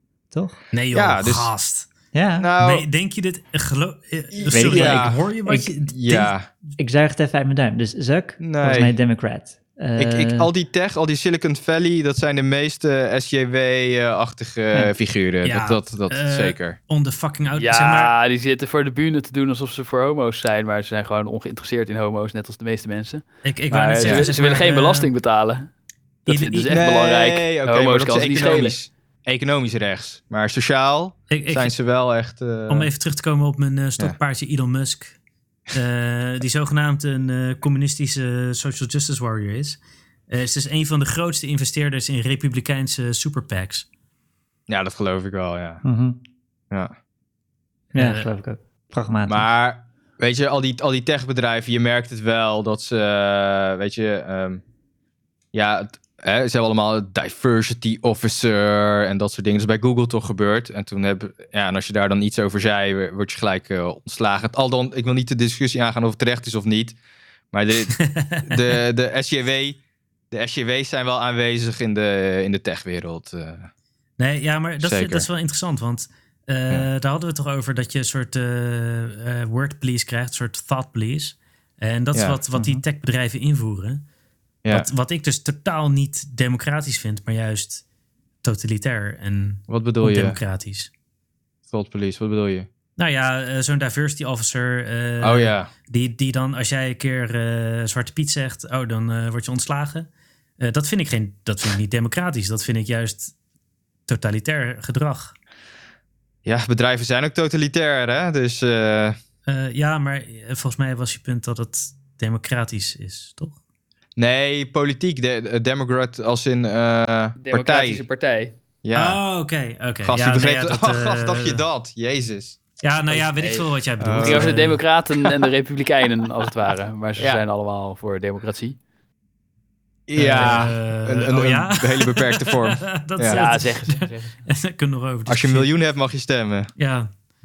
Toch? Nee joh, Ja, dus- gast. Ja, Nou, Nee, denk je dit... Gelo- eh, Weet sorry, ik niet. ik hoor je, maar Ik- je- denk- ja. ik zuig het even uit mijn duim. Dus Zuck, Nee. volgens mij Democrat. Eh, Ik, ik, al die tech, al die Silicon Valley, dat zijn de meeste SJW-achtige eh, figuren. Ja, dat dat, dat eh, zeker. on the fucking out. Ja, Oh, Zeg maar, die zitten voor de bühne te doen alsof ze voor homo's zijn, maar ze zijn gewoon ongeïnteresseerd in homo's, net als de meeste mensen. ik, ik wou Maar net ze, zeggen, willen- zeg ze willen maar, geen eh, belasting betalen. Dat ieder- vinden ze i- echt belangrijk. oké, homo's maar dat kan is ze niet economisch. economisch rechts. Maar sociaal Ik, ik, zijn ze wel echt... eh, Om even terug te komen op mijn eh, stokpaardje Elon Musk. eh, die zogenaamd een eh, communistische social justice warrior is. Eh, is dus een van de grootste investeerders in republikeinse superpacks. Ja, dat geloof ik wel, ja. Mhm. ja. Ja, Eh, geloof ik ook. Pragmatisch. Maar weet je, al die, al die techbedrijven, je merkt het wel dat ze, eh, weet je, ehm, ja, het- hè, ze hebben allemaal een diversity officer en dat soort dingen. Dat is bij Google toch gebeurd. En toen heb, ja, en als je daar dan iets over zei, we- word je gelijk eh, ontslagen. Al dan, ik wil niet de discussie aangaan of het terecht is of niet. Maar de, de, de SJW, de SJW's zijn wel aanwezig in de, in de techwereld. eh. Nee, ja, maar dat, Zeker. dat is wel interessant, want eh, daar hadden we het toch over dat je een soort eh, eh, word please krijgt, een soort thought please. En dat is Ja. wat, wat die techbedrijven invoeren. ja. Wat, wat ik dus totaal niet democratisch vind, maar juist totalitair en Wat bedoel je? democratisch. Thought police, wat bedoel je? Nou ja, eh, zo'n diversity officer. eh, oh ja. die, die dan, als jij een keer eh, Zwarte Piet zegt, oh, dan eh, word je ontslagen. Eh, dat, vind ik geen, dat vind ik niet democratisch. Dat vind ik juist totalitair gedrag. Ja, bedrijven zijn ook totalitair, hè? Dus eh, Eh, ja, maar eh, volgens mij was je punt dat het democratisch is, toch? nee, politiek, de, de democrat als in eh, Democratische partij. partij. Ja, Oh, oké. oké. gast, ja, je begreep nou ja, dat, eh, gast, daaf je dat? Jezus. Ja, nou ja, weet ik veel wat Oh. jij bedoelt. Die was de Eh, Democraten en de Republikeinen, als het ware. Maar ze Ja. zijn allemaal voor democratie. Ja, eh, een, een, oh ja? een hele beperkte vorm. dat Ja. Ja, zeggen ze. zeggen ze. Daar kunnen we nog over Als je een discussiëren. miljoen hebt, mag je stemmen. Ja.